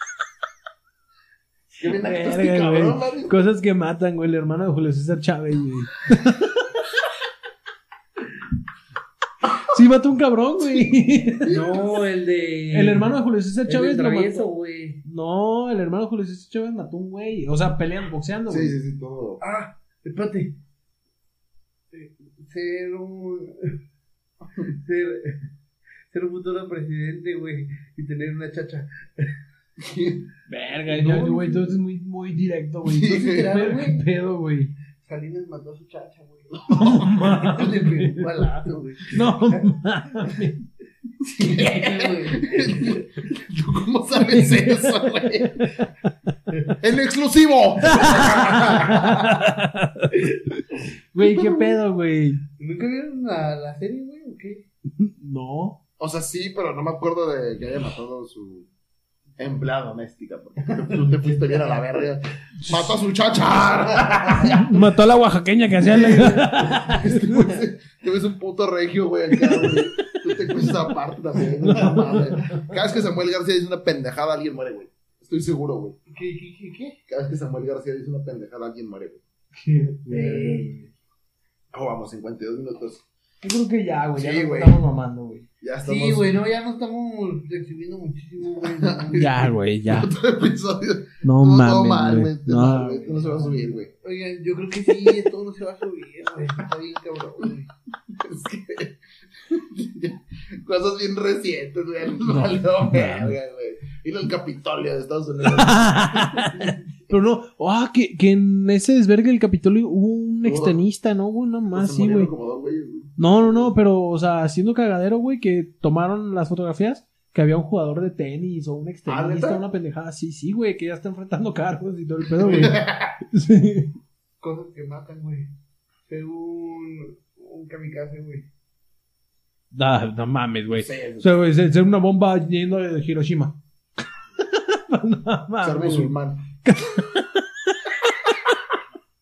Qué bien acto este Verga, güey. cabrón, Mario. Cosas que matan, güey. El hermano de Julio César Chávez, güey. Sí, mató un cabrón, güey. No, el de. El hermano de Julio César El del Chávez lo travieso, mató. güey. No, el hermano de Julio César Chávez mató un güey. O sea, pelean boxeando, Sí, güey. sí, sí, todo. Ah, espérate. Eh, Ser un. Ser. Ser un futuro presidente, güey. Y tener una chacha. Verga, yo- yo, güey, todo es muy, muy directo, güey. Sí, Entonces, claro, ¿qué güey. pedo, güey? Salinas mató a su chacha, güey. No mames. Le pegó un balazo, güey. No mames. Sí, güey. ¿Tú cómo sabes eso, güey? ¡En exclusivo! Güey, qué pedo, güey. ¿Nunca vieron la, la serie, güey? ¿O qué? No. O sea, sí, pero no me acuerdo de que haya matado a su empleada doméstica. Porque tú te fuiste bien a la verga. ¡Mató a su chacha! Mató a la oaxaqueña que hacía la... Este güey se- Te ves un puto regio, güey, acá, güey. Tú te cuesta aparte también. No mames. Cada vez que Samuel García dice una pendejada, alguien muere, güey. Estoy seguro, güey. ¿Qué, qué, qué, qué? Cada vez que Samuel García dice una pendejada, alguien muere, güey. Eh, Oh, vamos, 52 minutos. Yo creo que ya, güey. Sí, ya nos güey. estamos mamando, güey. Ya estamos. sí, güey, no, ya nos estamos exhibiendo muchísimo, güey. no, no. Ya, güey, ya. Otro episodio. No Todo mames, mal, güey. güey. No, No, güey. No se va a subir, güey. Oigan, yo creo que sí, esto no se va a subir, güey. Está bien, cabrón, güey. Es que. Cosas bien recientes, güey. No, valió verga, güey. Ir al Capitolio de Estados Unidos. Pero no, ah, que, que en ese desvergue del Capitolio hubo un extenista, ¿no, güey? No más, Se sí, Pues, murieron güey. como dos güeyes, güey. No, no, no, pero, o sea, haciendo cagadero, güey, que tomaron las fotografías, que había un jugador de tenis o un extenista, ¿neta? una pendejada. Sí, sí, güey, que ya está enfrentando cargos y todo el pedo, güey. Sí. Cosas que matan, güey. Ser un, un kamikaze, güey. Ah, no mames, güey. Sí, O sea, güey, ser ser una bomba yendo de Hiroshima. no Ser mames. Ah, güey. musulmán.